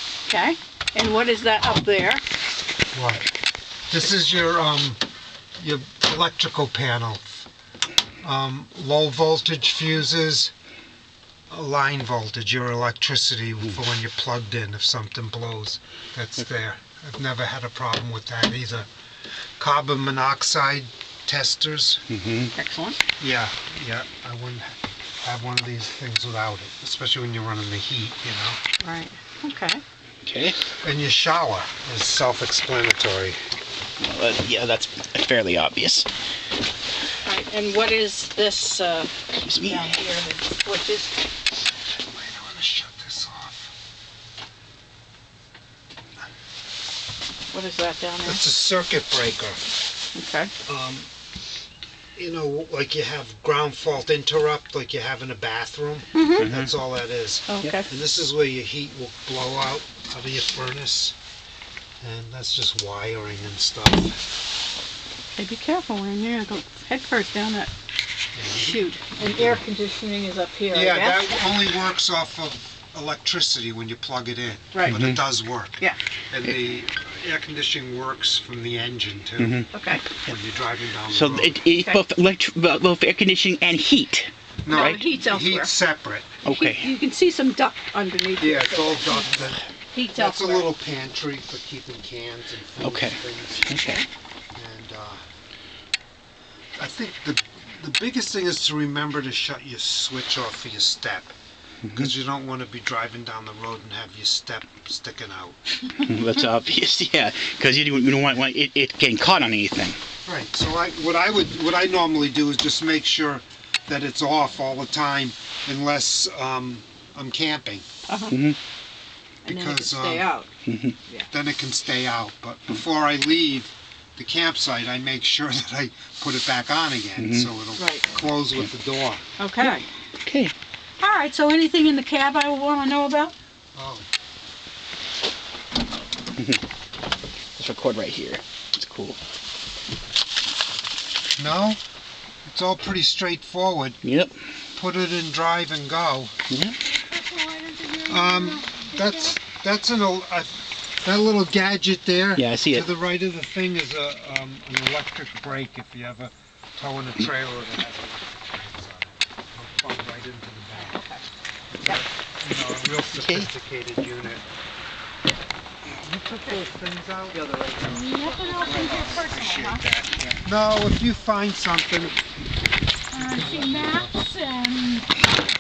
okay? And what is that up there? What? This is your um your electrical panel. Um, low voltage fuses, uh, line voltage, your electricity for when you're plugged in if something blows. That's there. I've never had a problem with that either. Carbon monoxide testers. Mm-hmm. Excellent. Yeah, yeah. I wouldn't have one of these things without it, especially when you're running the heat, you know. Right. Okay. Okay. And your shower is self-explanatory. Well, uh, yeah, that's fairly obvious. And what is this uh, me. down here? The switches. Wait, I want to shut this off. What is that down there? It's a circuit breaker. Okay. Um, you know, like you have ground fault interrupt, like you have in a bathroom. Mm-hmm. That's all that is. Okay. And this is where your heat will blow out out of your furnace. And that's just wiring and stuff. Hey, be careful when you're going head first down that chute. And air conditioning is up here. Yeah, that only works off of electricity when you plug it in. Right. But it does work. Yeah. And the air conditioning works from the engine too Mhm. Okay. when you're driving down the So road. it, it's Okay. both electric, both air conditioning and heat. no, right. heat's elsewhere. heat's separate. Okay. You can see some duct underneath. Yeah, it. it's all duct. and- Heat's That's a elsewhere. little pantry for keeping cans and food Okay. and things. Okay. And I think the the biggest thing is to remember to shut your switch off for your step. Because you don't want to be driving down the road and have your step sticking out. That's obvious. Yeah, because you, don't- you don't want, want it, it getting caught on anything. Right. So I, what I would, what I normally do is just make sure that it's off all the time, unless um, I'm camping. Uh-huh. Mhm. And then it can because, stay um, out. Then it can stay out. But before I leave the campsite, I make sure that I put it back on again, Mhm. so it'll Right. close with the door. Okay. Okay. All right. So anything in the cab I want to know about? Oh, Let's record right here. It's cool. no, it's all pretty straightforward. Yep. Put it in drive and go. Yeah. Um, that's that's an el- uh, that little gadget there. Yeah, I see To it. the right of the thing is a um, an electric brake. If you ever tow in a trailer that has electric brakes on it, it'll right into the back. You know, a real sophisticated unit. You took those things out. The other Nothing else in here personal, huh? No, if you find something, Uh, see maps and